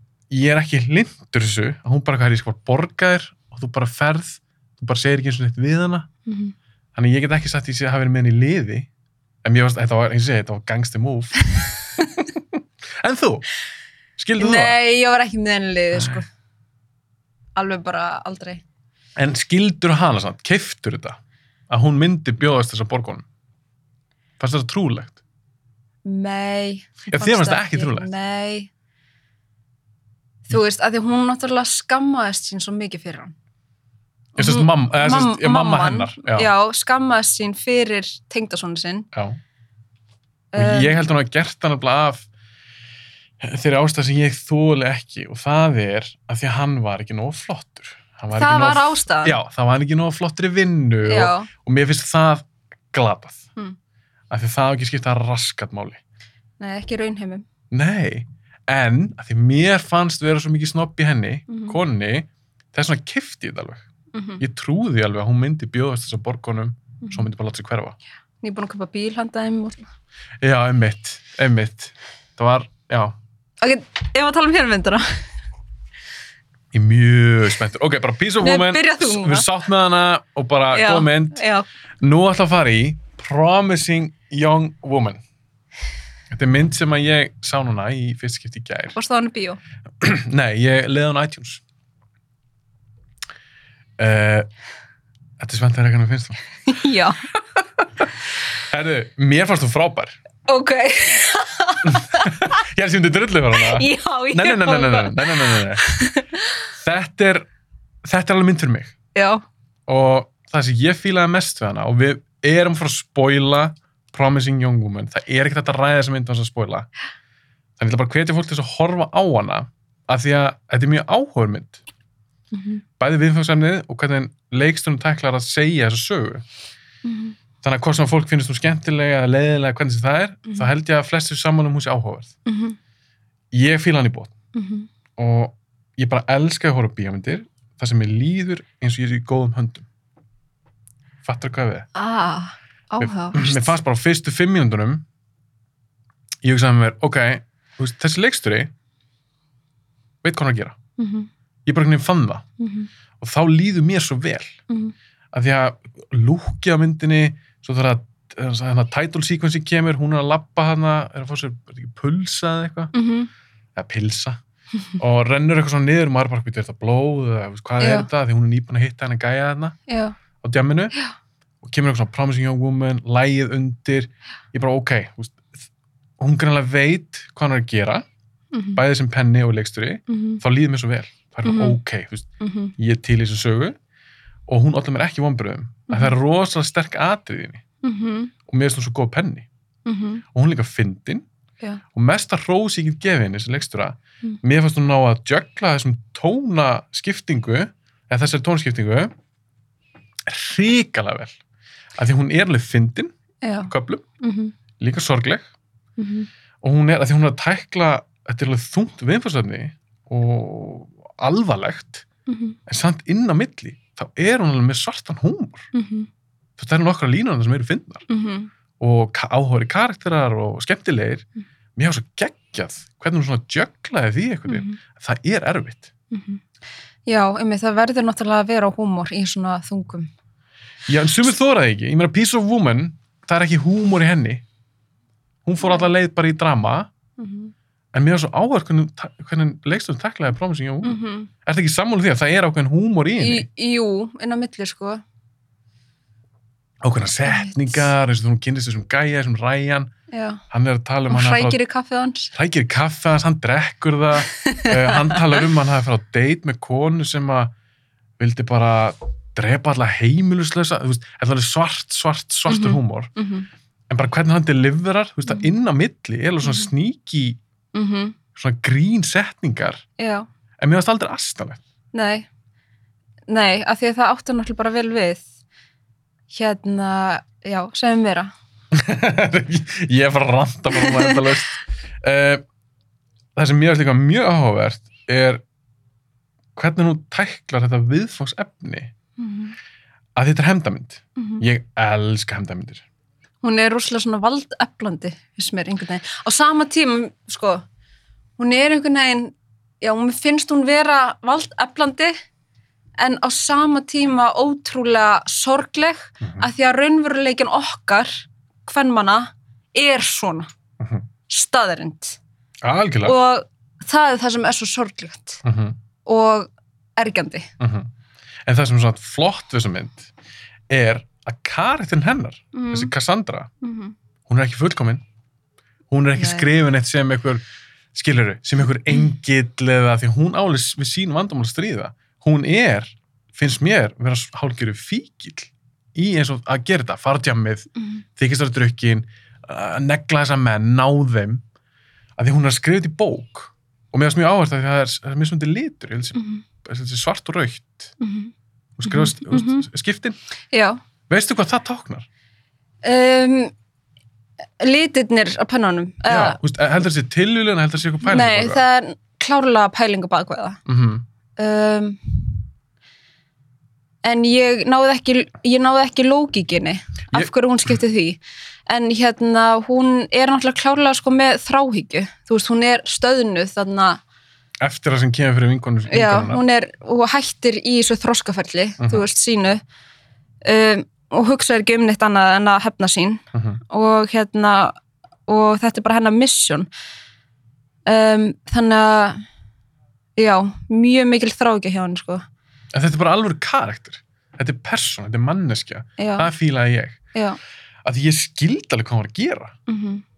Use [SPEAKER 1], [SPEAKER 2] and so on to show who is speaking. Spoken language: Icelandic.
[SPEAKER 1] ég er ekki hlindur þessu að hún bara, hvað er ég, sko bara borga þér og þú bara ferð, þú bara segir ekki eins og neitt við hana.
[SPEAKER 2] mhm.
[SPEAKER 1] Þannig að ég get ekki sagt því að hafa verið með henni í liði, en mér varst, þetta var, eins og ég segi, þetta var gangster move. en þú, skildur þú það?
[SPEAKER 2] Nei, ég var ekki með henni í liði, sko. Alveg bara aldrei.
[SPEAKER 1] En skildur hana samt, keiftur þetta að hún myndi bjóðast þessa borgunum? Fannst þetta trúlegt?
[SPEAKER 2] Nei.
[SPEAKER 1] Ef þér fannst það ekki trúlegt?
[SPEAKER 2] Nei. Þú veist, að því hún náttúrulega skammaðist sín svo mikið fyrir hann.
[SPEAKER 1] Ég sérst
[SPEAKER 2] Hún-
[SPEAKER 1] mamma, eða
[SPEAKER 2] Mam-
[SPEAKER 1] sérst, ég mamma
[SPEAKER 2] mamman,
[SPEAKER 1] hennar.
[SPEAKER 2] Mm, Já.
[SPEAKER 1] Já.
[SPEAKER 2] skammaðist sín fyrir tengdasónu sinn.
[SPEAKER 1] já. Og
[SPEAKER 2] Um,
[SPEAKER 1] ég held að hún hafa gert hann alveg af þeirri ástæð sem ég þóli ekki og það er að því að hann var ekki nógu flottur. Hann
[SPEAKER 2] það
[SPEAKER 1] ekki
[SPEAKER 2] var,
[SPEAKER 1] nóg-
[SPEAKER 2] ástæðan
[SPEAKER 1] Já, það var ekki nóg flottri vinnu og,
[SPEAKER 2] Um, Já,
[SPEAKER 1] og mér finnst það glatað.
[SPEAKER 2] Mm.
[SPEAKER 1] Af því það á ekki skipta raskat máli.
[SPEAKER 2] nei, ekki raunheimum
[SPEAKER 1] Nei, en af því mér fannst vera svo mikið snobb í henni,
[SPEAKER 2] Mhm.
[SPEAKER 1] konni, þess vegna kifti ég þetta alveg.
[SPEAKER 2] mm -hmm.
[SPEAKER 1] Ég trúði alveg að hún myndi bjóðast þess að borgunum,
[SPEAKER 2] Mhm.
[SPEAKER 1] svo myndi bara láta sig hverfa.
[SPEAKER 2] ég er búin að köpa bíl handa þeim og...
[SPEAKER 1] Já, einmitt, einmitt. Það var, já,
[SPEAKER 2] ok, ég var að tala um hérna myndina
[SPEAKER 1] ég er mjög spenntur. Ok, bara Piece of
[SPEAKER 2] Nei,
[SPEAKER 1] Woman,
[SPEAKER 2] byrja þú núna.
[SPEAKER 1] við sátt með hana og bara
[SPEAKER 2] Já.
[SPEAKER 1] góð mynd.
[SPEAKER 2] já,
[SPEAKER 1] Nú ætla að fara í Promising Young Woman. Þetta er mynd sem að ég sá núna í fyrst skipti í gær.
[SPEAKER 2] varst það hann í bíó
[SPEAKER 1] Nei, ég leiði hún á iTunes. Uh, þetta er spennt að reyna að finnst þú.
[SPEAKER 2] já,
[SPEAKER 1] Herðu, mér fannst þú frábær.
[SPEAKER 2] ok
[SPEAKER 1] Ég held sem þú drullu fyrir hana.
[SPEAKER 2] já, ég
[SPEAKER 1] Nei, nei, nei, nei, nei, nei, nei, nei, nei, nei. Þetta er, þetta er alveg mynd fyrir mig.
[SPEAKER 2] já,
[SPEAKER 1] og það sem ég fílaði mest við hana og við erum frá að spoila Promising Young Woman, það er ekkert hægt að ræða þessa mynd án þess að spoila þannig ég ætla bara að hvetja fólk til þess að horfa á hana af því að þetta er mjög áhugur mynd
[SPEAKER 2] mm -hmm.
[SPEAKER 1] bæði viðfangsefnið og hvernig leikstunum tæklar að segja þessa sögu
[SPEAKER 2] Mhm.
[SPEAKER 1] þannig að hvort sem að fólk finnst þú skemmtilega eða leiðilega hvernig sem það er
[SPEAKER 2] Mhm.
[SPEAKER 1] þá held ég að flestir saman um hún sé áhugaverð ég fíla hann í bótt
[SPEAKER 2] Mhm.
[SPEAKER 1] og ég bara elska að horfa á bíómyndir þar sem ég líður eins og ég er í góðum höndum fattar hvað við
[SPEAKER 2] ah, áhugavert.
[SPEAKER 1] mér fannst bara á fyrstu fimm mínúndunum ég hugsaði með mér, ok þú veist, þessi leiksturi veit hvað hann er að gera
[SPEAKER 2] Mhm,
[SPEAKER 1] ég bara hvernig fann það
[SPEAKER 2] mhm,
[SPEAKER 1] og þá líður mér svo vel
[SPEAKER 2] mhm.
[SPEAKER 1] af því að lúki á myndinni svo þarf að þannig að title sequence kemur, hún er að labba hana er að fá sér er ekki, pulsa eða eitthvað
[SPEAKER 2] Mhm,
[SPEAKER 1] eða pilsa og rennur eitthvað svona niður og maður bara býtur þetta blóð eða þú veist, hvað er
[SPEAKER 2] Já.
[SPEAKER 1] þetta, því hún er nýbúin að hitta henni gæja þarna
[SPEAKER 2] já,
[SPEAKER 1] á djamminu og kemur eitthvað svona Promising Young Woman, lægið undir ég bara ok, þú veist, þ- hún grannlega veit hvað hann er að gera
[SPEAKER 2] mhm,
[SPEAKER 1] bæðið sem penni og leiksturi,
[SPEAKER 2] mhm,
[SPEAKER 1] þá líður mér svo vel það er mm
[SPEAKER 2] Mhm.
[SPEAKER 1] ok, þú veist,
[SPEAKER 2] mhm,
[SPEAKER 1] ég er til í þessu sögu og hún allar mér ekki vonbröðum mm
[SPEAKER 2] Mhm.
[SPEAKER 1] það er rosalega sterk atriðinni
[SPEAKER 2] mhm,
[SPEAKER 1] og mér finnst hún svo góð penni
[SPEAKER 2] mhm.
[SPEAKER 1] og hún er líka fyndin
[SPEAKER 2] Já.
[SPEAKER 1] og mesta hrós ég get gefið henni sem leikstura
[SPEAKER 2] Mm.
[SPEAKER 1] mér fannst hún ná að jökla þessum tónaskiptingu eða þessari tónaskiptingu ríkala vel af því hún er alveg fyndin
[SPEAKER 2] já,
[SPEAKER 1] köplum,
[SPEAKER 2] mhm,
[SPEAKER 1] líka sorgleg
[SPEAKER 2] mhm.
[SPEAKER 1] og hún er, af því hún er að tækla þetta er alveg þungt viðfarsöfni og alvarlegt
[SPEAKER 2] Mhm,
[SPEAKER 1] en samt inn á milli þá er hún alveg með svartan húmor
[SPEAKER 2] mhm,
[SPEAKER 1] þú veist, það eru nokkra línur þarna sem eru fyndnar
[SPEAKER 2] mhm.
[SPEAKER 1] og ka- áhugri karakterar og skemmtilegir
[SPEAKER 2] Mm.
[SPEAKER 1] mér hefur svo geggjað hvernig hún svona jöklaði því einhvern veginn
[SPEAKER 2] Mhm,
[SPEAKER 1] það er erfitt
[SPEAKER 2] mhm. Já, emi, það verður náttúrulega að vera húmor í svona þungum.
[SPEAKER 1] já, en sumir þóraði ekki, ég meina Piece of Woman það er ekki húmor í henni hún fór alltaf leið bara í drama
[SPEAKER 2] Mhm,
[SPEAKER 1] en mér hefur svo áhugri hvernig, ta- hvernig leikstum taklaði Promising Young Woman
[SPEAKER 2] mhm.
[SPEAKER 1] er þetta ekki sammála því að það er ákveðin húmor í henni
[SPEAKER 2] Í- Jú, inn á milli, sko.
[SPEAKER 1] ákveðina setningar, eins og þú kynist þessum gæja þessum ræjan,
[SPEAKER 2] Já,
[SPEAKER 1] hann er að tala um
[SPEAKER 2] og
[SPEAKER 1] hann hafi farið á
[SPEAKER 2] hrækir í kaffið hans.
[SPEAKER 1] hrækir í kaffe hans, hann drekkur það uh, hann talar um að hann hafi farið á date með konu sem að vildi bara drepa alla heimiluslösa þú veist, þetta er alveg svart, svart, svartur
[SPEAKER 2] Mhm.
[SPEAKER 1] húmor
[SPEAKER 2] Mhm,
[SPEAKER 1] en bara hvernig hann deliverar, þú veist, að
[SPEAKER 2] Mhm.
[SPEAKER 1] inn á milli er alveg svona
[SPEAKER 2] Mhm.
[SPEAKER 1] sníki
[SPEAKER 2] mhm,
[SPEAKER 1] svona grín setningar
[SPEAKER 2] já.
[SPEAKER 1] en mér varst aldrei astanlegt
[SPEAKER 2] Nei, nei, af því að það áttu náttúrulega bara vel við hérna, já, sem vera
[SPEAKER 1] ég er bara að ranta bara um þetta löst uh, það sem mér varst líka mjög áhugavert er hvernig hún tæklar þetta viðfóksefni
[SPEAKER 2] Mhm,
[SPEAKER 1] að þetta er hefndamynd Ég elska hefndarmyndir.
[SPEAKER 2] Hún er rúslega svona valdeflandi finnst mér einhvern veginn, á sama tíma sko, hún er einhvern veginn já, hún finnst hún vera valdeflandi en á sama tíma ótrúlega sorgleg
[SPEAKER 1] Mhm.
[SPEAKER 2] af því að raunveruleikin okkar hvernmanna er svona
[SPEAKER 1] Mhm.
[SPEAKER 2] staðarind
[SPEAKER 1] Algjörlega.
[SPEAKER 2] og það er það sem er svo sorglegt
[SPEAKER 1] Mhm,
[SPEAKER 2] og ergjandi.
[SPEAKER 1] mhm. En það sem er svona flott við þessa mynd er að karakterin hennar,
[SPEAKER 2] Mm.
[SPEAKER 1] þessi Cassandra,
[SPEAKER 2] mm -hmm.
[SPEAKER 1] hún er ekki fullkomin. Hún er ekki
[SPEAKER 2] Nei.
[SPEAKER 1] skrifin eitt sem einhver, skiluru, sem einhver engill eða því hún ális við sín vandamál að stríða. Hún er, finnst mér, vera hálgjöru fíkil í eins og að gera þetta, fara á djammið, þykist þar drukkin, uh, negla þessa menn, ná þeim, að því hún er að skrifa þetta í bók og mér finnst mjög áherslu að það er, það er mismundi litur, ég held sem þessi svart og raukt
[SPEAKER 2] Mhm.
[SPEAKER 1] og skrifast mm
[SPEAKER 2] Mhm.
[SPEAKER 1] -hmm. skiptin
[SPEAKER 2] Já.
[SPEAKER 1] veistu hvað það táknar?
[SPEAKER 2] Um, litirnir á pönnunum.
[SPEAKER 1] Já, þú veist, e, heldur þessi tilvílun heldur þessi eitthvað pæling
[SPEAKER 2] Nei, það er klárlega pælingu bakveða.
[SPEAKER 1] mm -hmm.
[SPEAKER 2] Um, en ég náði ekki, ég náði ekki lógikinni af
[SPEAKER 1] Ég-
[SPEAKER 2] hverju hún skipti því. En hérna, hún er náttúrulega klárlega sko með þráhyggju. Þú veist, hún er stöðnuð þarna,
[SPEAKER 1] eftir það sem kemur fyrir vinkonu
[SPEAKER 2] já, hún er, hún hættir í þessu þroskaferli,
[SPEAKER 1] Mhm.
[SPEAKER 2] þú veist, sínu. Um, og hugsaði ekki um neitt annað en að hefna sín.
[SPEAKER 1] Mhm.
[SPEAKER 2] og hérna og þetta er bara hennar mission um, þannig að já, mjög mikil þrákja hjá henni sko
[SPEAKER 1] en þetta er bara alveg karakter þetta er persóna, þetta er manneskja
[SPEAKER 2] já,
[SPEAKER 1] það fílaði ég
[SPEAKER 2] já,
[SPEAKER 1] að því ég skildi alveg hvað hún var að gera
[SPEAKER 2] mm -hmm,